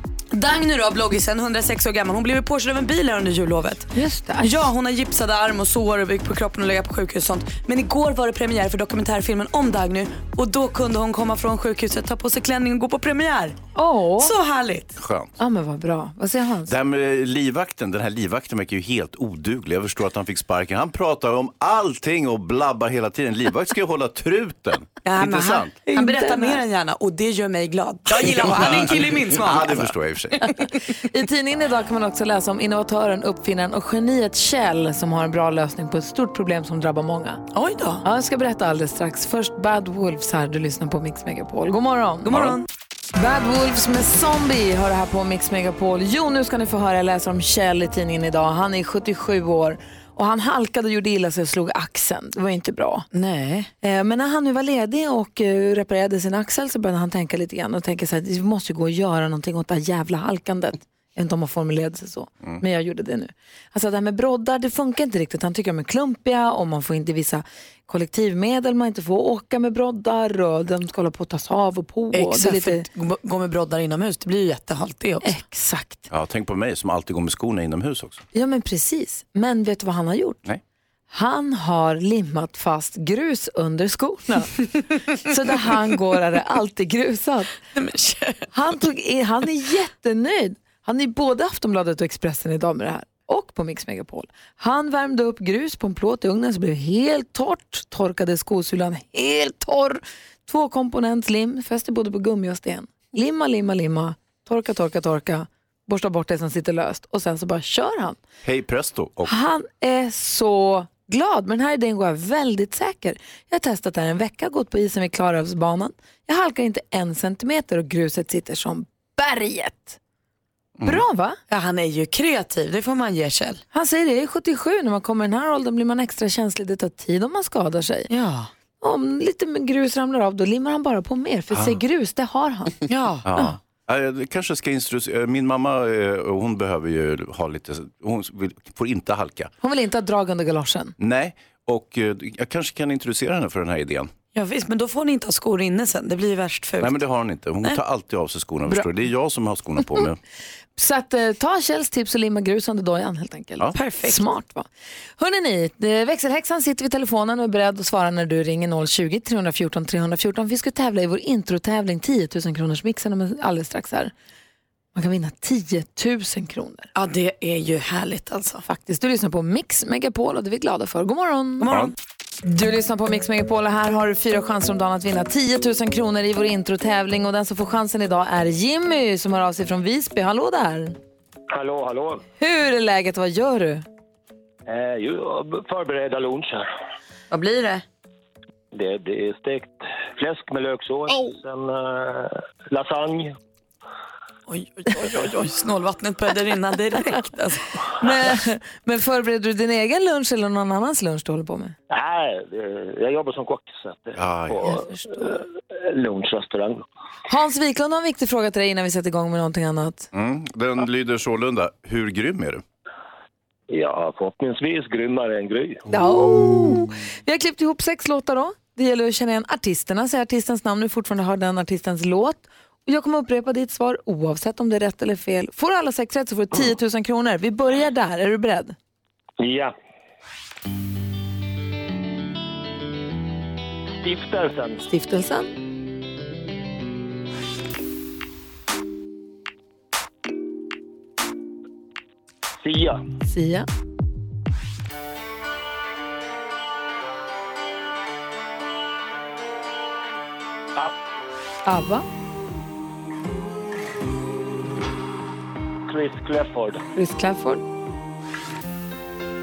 Dagny då, bloggisen, 106 år gammal, hon blev ju påkörd av en bil här under jullovet. Just det. Ja, hon har gipsade arm och sår och gick på kroppen och legat på sjukhus och sånt. Men igår var det premiär för dokumentärfilmen om Dagny och då kunde hon komma från sjukhuset, ta på sig klänning och gå på premiär. Åh. Så härligt. Skönt. Ja men vad bra. Vad säger Hans? Det här med livvakten, den här livvakten verkar ju helt oduglig. Jag förstår att han fick sparken. Han pratar om allting och blabbar hela tiden. Livvakt ska ju hålla truten. Intressant. Han, han berättar mer än gärna och det gör mig glad. Jag gillar honom, han är en kille i min smak. Ja, det förstår jag i och för sig. I tidningen idag kan man också läsa om innovatören, uppfinnaren och geniet Kjell som har en bra lösning på ett stort problem som drabbar många. Oj då. Ja, jag ska berätta alldeles strax. Först Bad Wolves här. Du lyssnar på Mix Megapol. God morgon. God morgon. Bad Wolves med Zombie har det här på Mix Megapol. Jo, nu ska ni få höra. Jag läser om Kjell i tidningen idag. Han är 77 år och han halkade och gjorde illa sig och slog axeln. Det var ju inte bra. Nej. Eh, Men när han nu var ledig och eh, reparerade sin axel så började han tänka lite grann och tänka så här, vi måste ju gå och göra någonting åt det här jävla halkandet. Jag vet inte om man formulerade sig så, Mm. men jag gjorde det nu. Alltså det här med broddar, det funkar inte riktigt. Han tycker de är klumpiga och man får inte vissa kollektivmedel, man inte får åka med broddar och de ska hålla på att tas av och på. Exakt, det är lite... gå med broddar inomhus, det blir ju jättehalt det också. Exakt, Ja, tänk på mig som alltid går med skorna inomhus också. ja men precis. Men vet du vad han har gjort? Nej. Han har limmat fast grus under skorna. så där han går är det alltid grusat. Han, tog i, han är jättenöjd. Han är i både Aftonbladet och Expressen idag med det här. Och på Mix Megapol. Han värmde upp grus på en plåt i ugnen så blev det helt torrt. Torkade skosulan helt torr. Två komponentslim, fäste både på gummi och sten. Limma, limma, limma. Torka, torka, torka. Borsta bort det som sitter löst. Och sen så bara kör han. Hej presto! Och Han är så glad. Men den här idén går jag väldigt säker. Jag har testat det här en vecka, gått på isen vid Klarälvsbanan. Jag halkar inte en centimeter och gruset sitter som berget. Mm. Bra va? Ja, han är ju kreativ, det får man ge Kjell. Han säger det, jag är 77, när man kommer i den här åldern blir man extra känslig, det tar tid om man skadar sig. Ja. Om lite grus ramlar av då limmar han bara på mer, för Ah. se grus, det har han. Ja. Ja. Ja, Jag kanske ska instruera. Min mamma eh, hon behöver ju ha lite, hon vill, får inte halka. Hon vill inte ha drag under galoschen. Nej, och eh, jag kanske kan introducera henne för den här idén. Ja visst, men då får ni inte ha skor inne sen. Det blir ju värst fult. Nej men det har hon inte. Hon Nej. tar alltid av sig skorna. Bra. Förstår du? Det är jag som har skorna på mig. Så att, eh, ta Kjells tips och limma grus under dojan helt enkelt. Ja. Perfekt. Smart va? Hörrni ni, eh, växelhäxan sitter vid telefonen och är beredd att svara när du ringer 020-314 314. Vi ska tävla i vår introtävling 10 000 kronors mixen om alldeles strax här. Man kan vinna 10 000 kronor. Ja det är ju härligt alltså. Faktiskt, du lyssnar på Mix Megapol och det är vi glada för. God morgon! God morgon. Du lyssnar på Mix Megapol och här har du fyra chanser om dagen att vinna 10 000 kronor i vår introtävling och den som får chansen idag är Jimmy som hör av sig från Visby. Hallå där! Hallå, hallå. Hur är läget? Vad gör du? Eh, ju, förbereda lunch här. Vad blir det? Det, det är stekt fläsk med löksås, sen eh, lasagne. Oj, oj, oj, snålvattnet började rinna direkt alltså. Men, men förbereder du din egen lunch eller någon annans lunch du håller på med? Nej, det- Äh, eh, jag jobbar som kock så att, ah, på eh, lunchrestaurang. Hans Wiklund har en viktig fråga till dig innan vi sätter igång med någonting annat. Mm. Den lyder sålunda. Hur grym är du? Ja, förhoppningsvis grymmare än Gry. Ja, oh. Vi har klippt ihop sex låtar då. Det gäller att känna igen artisterna, säga artistens namn, nu fortfarande hör den artistens låt. Och jag kommer upprepa ditt svar oavsett om det är rätt eller fel. Får du alla sex rätt så får du 10 000 kronor. Vi börjar där, är du beredd? Ja. Stiftelsen. Stiftelsen. Sia. Sia. Ah, Abba. Chris Clefford. Chris Clafford.